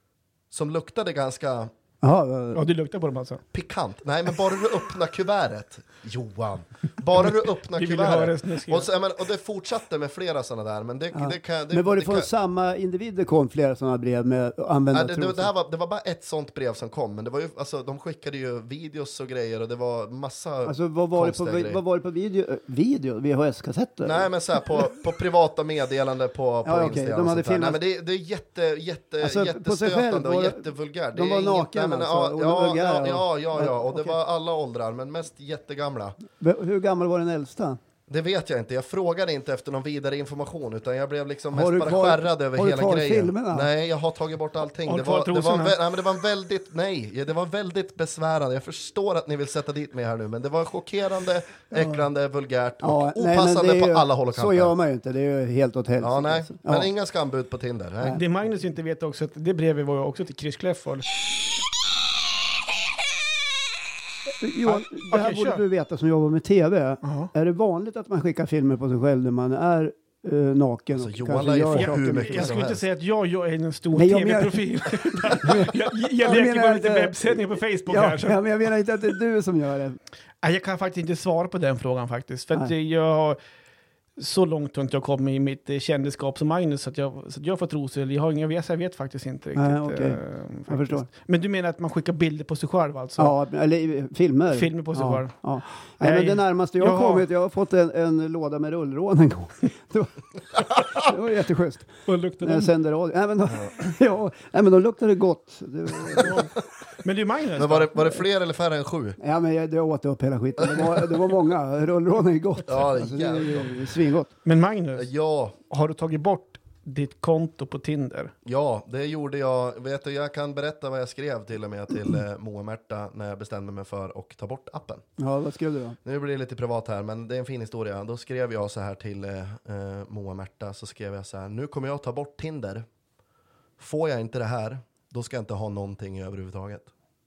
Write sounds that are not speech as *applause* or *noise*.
som luktade ganska Jaha, Ja, du luktar på dem alltså? Pikant. Nej, men bara du öppnar kuvertet, Johan. Bara du öppnar Vi vill höra kuvertet. snuskiga. Och, så, ja, men, och det fortsatte med flera sådana där, men det, det kan... Det, men var det det från kan, samma individ det kom flera sådana brev med Nej, det, det, det, här var, det var bara ett sånt brev som kom, men det var ju, alltså, de skickade ju videos och grejer och det var massa Alltså vad var, det på, konstiga grejer. vad var det på video? eh, Video? VHS-kassetter? Nej men så här, på, på privata meddelanden på, på Ja, okej, Instagram de och hade sånt där. Nej, filmat- men det, det är jätte, jätte, Alltså, på sig själv jättestötande var och det- jättevulgärt. de var nakna men, alltså, ja, ja, ja, och- ja, ja, ja, och det var alla åldrar, men mest jättegamla. Hur gammal var den äldsta? Det vet jag inte, jag frågade inte efter någon vidare information utan jag blev liksom Har mest du bara kvar- skärrad över har du hela kvar grejen. filmerna? Nej, jag har tagit bort allting. Har du Det var, det, var, nej, men det var väldigt, nej, det var väldigt besvärande. Jag förstår att ni vill sätta dit mig här nu, men det var chockerande, äcklande, vulgärt och nej, men opassande ju- på alla håll och kanter. Så gör man ju inte, det är ju helt åt helsike. Ja, nej. Men Ja. inga skambud på Tinder. Nej. Det Magnus inte vet också, att det brevet var ju också till Chris Kläfford. Johan, det här okej, borde kör. du veta som jobbar med TV. Ja. Är det vanligt att man skickar filmer på sig själv när man är eh, naken? Alltså, och Johan kanske lär ju få hur mycket Jag skulle inte säga att jag, jag är en stor tv-profil. *laughs* jag jag, jag Jag leker bara lite webbsändningar på Facebook Ja, här. Så. ja, men jag menar inte att det är du som gör det. Nej, Jag kan faktiskt inte svara på den frågan faktiskt. För jag har så långt har inte jag kommit i mitt eh, kändisskap som Magnus att jag, så att jag får trosor. Jag har inga jag vet faktiskt inte riktigt. Nej, eh, Jag faktiskt. förstår. Men du menar att man skickar bilder på sig själv alltså? Ja, eller eh, filmer. Filmer på sig ja, själv. Ja. Nej, men Nej, det närmaste jag har jag- kommit, jag har fått en, en låda med rullrån en gång. *laughs* *laughs* det, var, det var jätteschysst. Vad luktar När jag den? sände radio. Nej, men, de, ja, *laughs* men de luktade gott. Det, Men du Magnus, Men var det, var det fler eller färre än sju? ja, men jag, jag åt upp hela skiten. Det var, det var många. Rullrån är gott. Ja, det är Alltså, det är svingott. men Magnus Ja, har du tagit bort ditt konto på Tinder? ja, det gjorde jag. Vet du, jag kan berätta vad jag skrev till och med till eh, Moa Märta när jag bestämde mig för att ta bort appen. Ja, vad skrev du då? Nu blir det lite privat här, men det är en fin historia. Då skrev jag så här till eh, eh, Moa Märta, så skrev jag så här, nu kommer jag ta bort Tinder. Får jag inte det här, då ska jag inte ha någonting överhuvudtaget.